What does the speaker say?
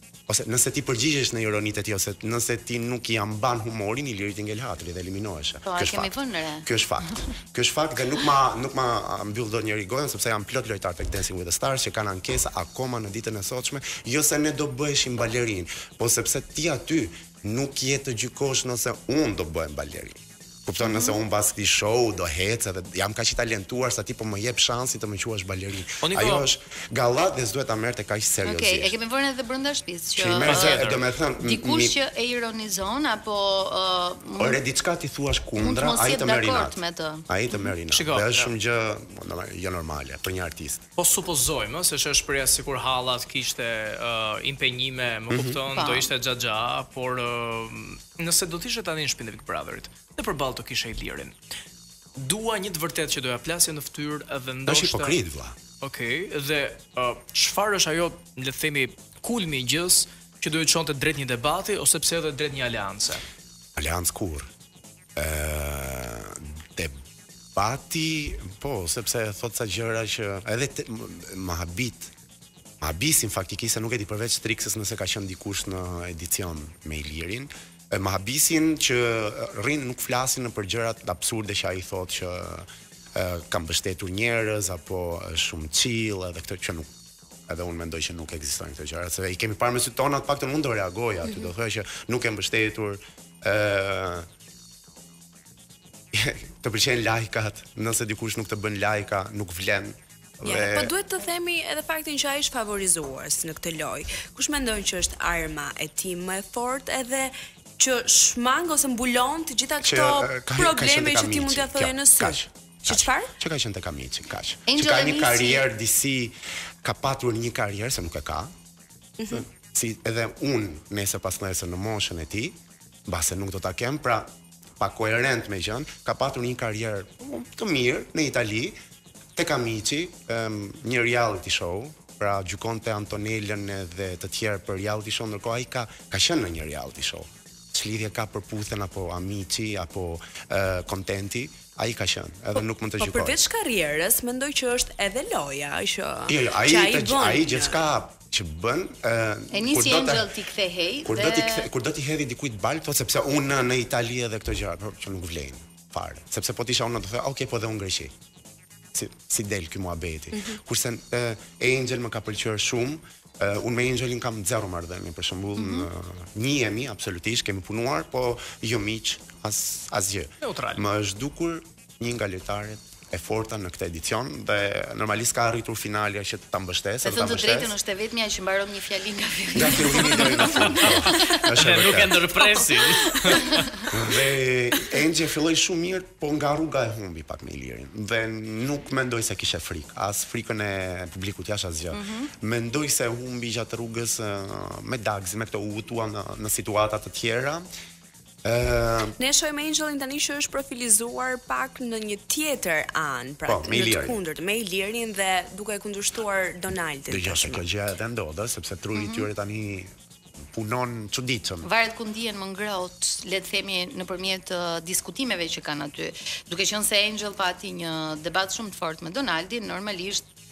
ose nëse t'i përgjigjesh në ironitë e tij ose nëse ti nuk ia mban humorin Ilirit i ngel hatri dhe eliminohesh. Po, e kemi vënë re. Ky është fakt. Ky është fakt dhe nuk ma nuk ma mbyll dot njeri gojën sepse janë plot lojtar tek Dancing with the Stars që kanë ankesa akoma në ditën e sotshme, jo se ne do bëheshim balerin, po sepse ti aty nuk je të gjykosh nëse unë do bëhem balerin. Kupton mm -hmm. nëse un pas këtij show do ec edhe jam kaq i talentuar sa ti po më jep shansin të më quash balerin. Po, Ajo është gallat dhe s'duhet ta merrte kaq seriozisht. Okej, okay, e kemi vënë edhe brenda shtëpisë që. Që merr zë, do të thënë, dikush që e ironizon apo uh, Ore diçka t'i thuash kundra, ai të merr inat. Ai të merr inat. Dhe është shumë gjë jo normale për një artist. Po supozojmë ë, se s'e shpreha sikur halla të kishte ë impenjime, më kupton, po. do ishte xhaxha, por ë nëse do të ishte tani në shtëpinë e Big Brotherit dhe përballë të kishe Ilirin. Dua një të vërtetë që do ja plasje në fytyrë dhe ndoshta Është hipokrit vlla. Okej, dhe ë çfarë është ajo, le të themi, kulmi i gjësë që do të çonte drejt një debati ose pse edhe drejt një aleance? Aleancë kurrë. Ëh, debati, po, sepse thotë ca gjëra që edhe te, më habit. Më habisin faktikisht se nuk e di përveç Triksës nëse ka qenë dikush në edicion me Ilirin. E më habisin që rrin nuk flasin për gjërat absurde që ai thotë që e, ka mbështetur njerëz apo shumë chill edhe këto që nuk edhe unë mendoj që nuk ekzistojnë këto gjëra, se i kemi parë me sytë tona, të paktën unë do reagoja aty, do thoja që nuk ke mbështetur, të pëlqejnë lajkat, nëse dikush nuk të bën lajka, nuk vlen. Dhe... Ja, po duhet të themi edhe faktin që ai është favorizuar në këtë lojë. Kush mendon që është arma e tij më e fortë edhe që shmang ose mbulon të gjitha këto probleme që ti mund t'ia thoje në sy. Që çfarë? Që ka qenë tek Amici, kaq. Që ka një karrierë disi, ka patur një karrierë se nuk e ka, Mm -hmm. Si edhe unë nesër pasnesër në moshën e tij, mbase nuk do ta kem, pra pak koherent me gjën, ka patur një karrierë të mirë në Itali, tek Amici, um, një reality show, pra gjykonte Antonelën dhe të tjerë për reality show, ndërkohë ai ka ka qenë në një reality show. Ç'lidhje ka Përputhen apo Amici apo kontenti, uh, Ai ka qenë, edhe nuk mund të gjykojë. Po përveç karrierës, mendoj që është edhe loja që jo, jo, ai, që ai bën. Ai gjithçka që bën, ë e nisi Angel t'i kthehej. Kur do t'i kur do t'i hedhi dikujt baltë, thotë sepse unë në Itali edhe këto gjëra, por që nuk vlejnë fare. Sepse po të isha unë do të thoja, ok, po dhe unë Greqi. Si si del ky muhabet. Mm -hmm. Kurse ë Angel më ka pëlqyer shumë, Uh, unë me Enxhin kam zero marrëdhënie, për shembull, mm -hmm. njihemi absolutisht, kemi punuar, po jo miq, as asgjë. Neutral. Më është dukur një nga lojtaret më të forta në këtë edicion dhe normalisht ka arritur finalen që ta mbështesë, ta mbështesë. Të drejtën është e vetmja që mbaron një fjali nga fillimi. Nga fillimi deri në fund. Se nuk e ndërpresin. Dhe Enxhi filloi shumë mirë Po nga rruga e humbi pak me Ilirin dhe nuk mendoj se kishte frikë, as frikën e publikut jashtë asgjë. Mendoj se humbi gjatë rrugës me Dagzin, me këto u hutua në, në situata të tjera. Ë Ne e shohim Angelin tani që është profilizuar pak në një tjetër anë, pra Po, me në të Ilirin. kundërt, me Ilirin dhe duke e kundërshtuar Donaldin. Dëgjoj se tashmë. kjo gjëja edhe ndodh, ë, sepse truri i tyre tani punon çuditshëm. Varet ku ndihen më ngrohtë, le të themi nëpërmjet diskutimeve që kanë aty. Duke qenë se Angel pati një debat shumë të fortë me Donaldin, normalisht